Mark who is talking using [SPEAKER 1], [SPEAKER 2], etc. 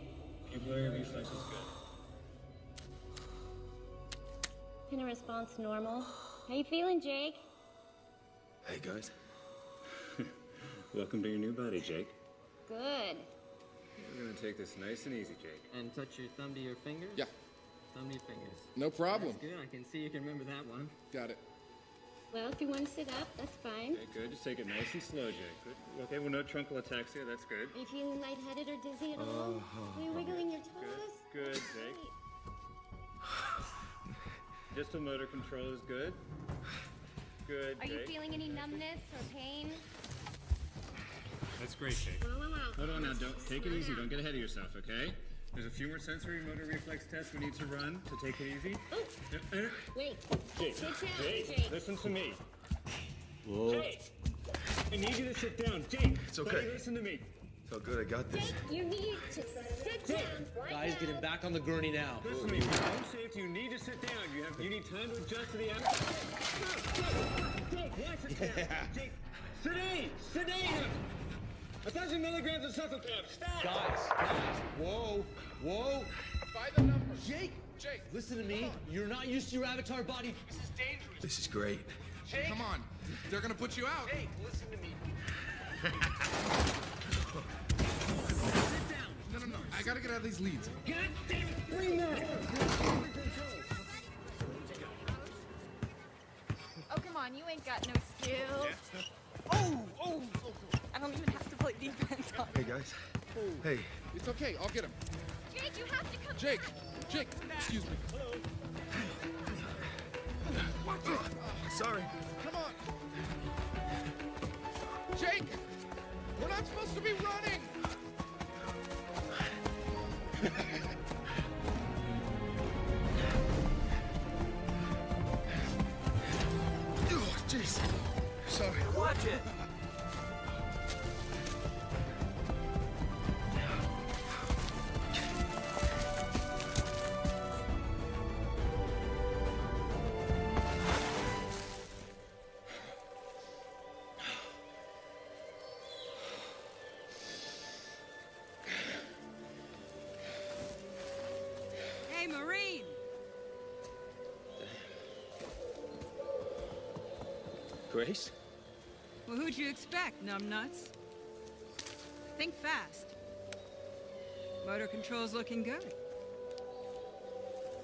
[SPEAKER 1] flurry of reflex is good.
[SPEAKER 2] Pin response normal. How you feeling, Jake?
[SPEAKER 3] Hey, guys.
[SPEAKER 1] Welcome to your new body, Jake.
[SPEAKER 2] Good.
[SPEAKER 1] We're gonna take this nice and easy, Jake.
[SPEAKER 4] And touch your thumb to your fingers?
[SPEAKER 5] Yeah.
[SPEAKER 4] Thumb to your fingers.
[SPEAKER 5] No problem.
[SPEAKER 4] That's good. I can see you can remember that one.
[SPEAKER 5] Got it.
[SPEAKER 2] Well, if you want to sit up, that's fine.
[SPEAKER 1] Okay, good. Just take it nice and slow, Jake. Good. Okay, well, no truncal ataxia. That's good.
[SPEAKER 2] Are you feeling lightheaded or dizzy at all? Oh, Are you wiggling your
[SPEAKER 1] Distal motor control is good. Good,
[SPEAKER 2] Are you feeling any numbness or pain?
[SPEAKER 1] That's great, Jake. Hold on now. Don't take it easy. Don't get ahead of yourself, okay? There's a few more sensory motor reflex tests we need to run, so take it easy.
[SPEAKER 2] Oh, wait.
[SPEAKER 1] Jake,
[SPEAKER 2] Sit down,
[SPEAKER 1] Jake,
[SPEAKER 2] Jake.
[SPEAKER 1] listen to me. Jake, I need you to sit down. Jake,
[SPEAKER 3] It's okay.
[SPEAKER 1] buddy, listen to me.
[SPEAKER 3] It's good. I got this.
[SPEAKER 2] Jake, you need to sit down right
[SPEAKER 6] Guys,
[SPEAKER 2] now.
[SPEAKER 6] get him back on the gurney now.
[SPEAKER 1] Listen to me. For your own safety, you need to sit down. You have you need time to adjust to the atmosphere. Jake, Jake, Jake, sit down. Jake, sedate, sedate him. A thousand milligrams of Suffocam. Stop.
[SPEAKER 6] Guys, guys, whoa, whoa.
[SPEAKER 5] By the numbers.
[SPEAKER 6] Jake,
[SPEAKER 5] Jake,
[SPEAKER 6] listen to me. You're not used to your avatar body.
[SPEAKER 5] this is dangerous.
[SPEAKER 3] This is great.
[SPEAKER 5] Jake. Come on. They're gonna put you out.
[SPEAKER 6] Jake, listen to me.
[SPEAKER 5] I gotta get out of these leads.
[SPEAKER 1] God damn it! Bring that.
[SPEAKER 7] Oh, come on, you ain't got no skills. Oh oh, oh, oh, I don't even have to play defense on
[SPEAKER 3] Hey, guys. Hey,
[SPEAKER 5] It's okay. I'll get him.
[SPEAKER 7] Jake, you have to come
[SPEAKER 5] Jake. Jake. Excuse me. Watch it.
[SPEAKER 3] sorry.
[SPEAKER 5] Come on. Jake. We're not supposed to be running.
[SPEAKER 6] Watch it.
[SPEAKER 8] Hey, Marine!
[SPEAKER 3] Grace?
[SPEAKER 8] Well, who'd you expect, numbnuts? Think fast. Motor control's looking good.